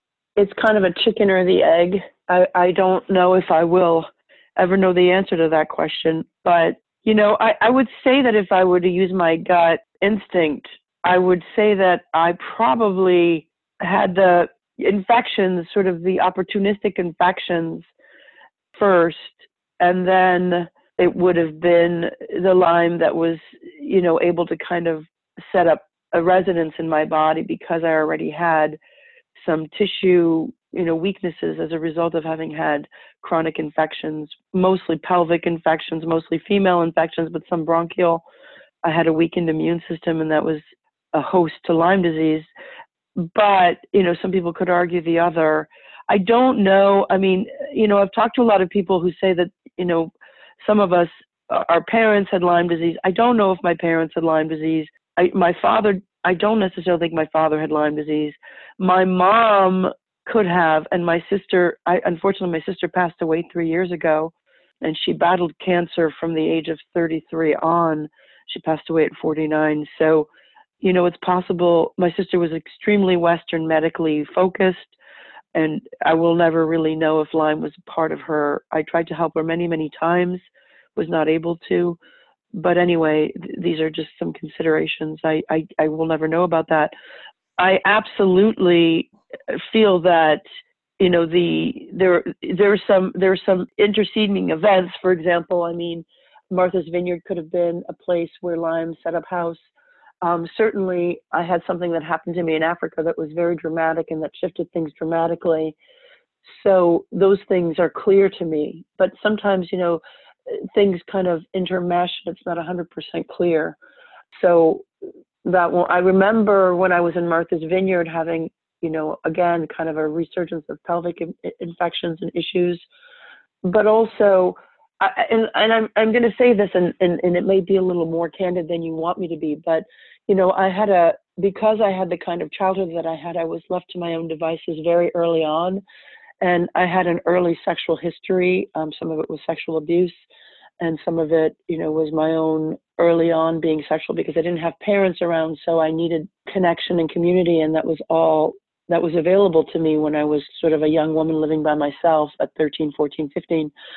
It's kind of a chicken or the egg. I, I don't know if I will ever know the answer to that question. But, you know, I, I would say that if I were to use my gut instinct, I would say that I probably had the infections, sort of the opportunistic infections first. And then it would have been the Lyme that was, you know, able to kind of set up a resonance in my body because I already had some tissue, you know, weaknesses as a result of having had chronic infections, mostly pelvic infections, mostly female infections, but some bronchial. I had a weakened immune system, and that was a host to Lyme disease. But, you know, some people could argue the other. I don't know. I mean, you know, I've talked to a lot of people who say that, you know, some of us, uh, our parents had Lyme disease. I don't know if my parents had Lyme disease. I, my father, I don't necessarily think my father had Lyme disease. My mom could have, and my sister, I, unfortunately, my sister passed away three years ago, and she battled cancer from the age of 33 on. She passed away at 49. So, you know, it's possible. My sister was extremely Western medically focused, and I will never really know if Lyme was part of her. I tried to help her many, many times, was not able to. But anyway, th- these are just some considerations. I, I, I will never know about that. I absolutely feel that you know the there there's some there's some interceding events. For example, I mean, Martha's Vineyard could have been a place where Lyme set up house. Um, certainly, I had something that happened to me in Africa that was very dramatic and that shifted things dramatically. So those things are clear to me. But sometimes, you know, things kind of intermesh and it's not 100% clear. So that will, I remember when I was in Martha's Vineyard having, you know, again, kind of a resurgence of pelvic in, infections and issues, but also, I, and, and I'm, I'm going to say this, and, and, and it may be a little more candid than you want me to be, but, you know, I had a, because I had the kind of childhood that I had, I was left to my own devices very early on. And I had an early sexual history. Um, some of it was sexual abuse, and some of it, you know, was my own early on being sexual because I didn't have parents around, so I needed connection and community, and that was all that was available to me when I was sort of a young woman living by myself at 13, 14, 15.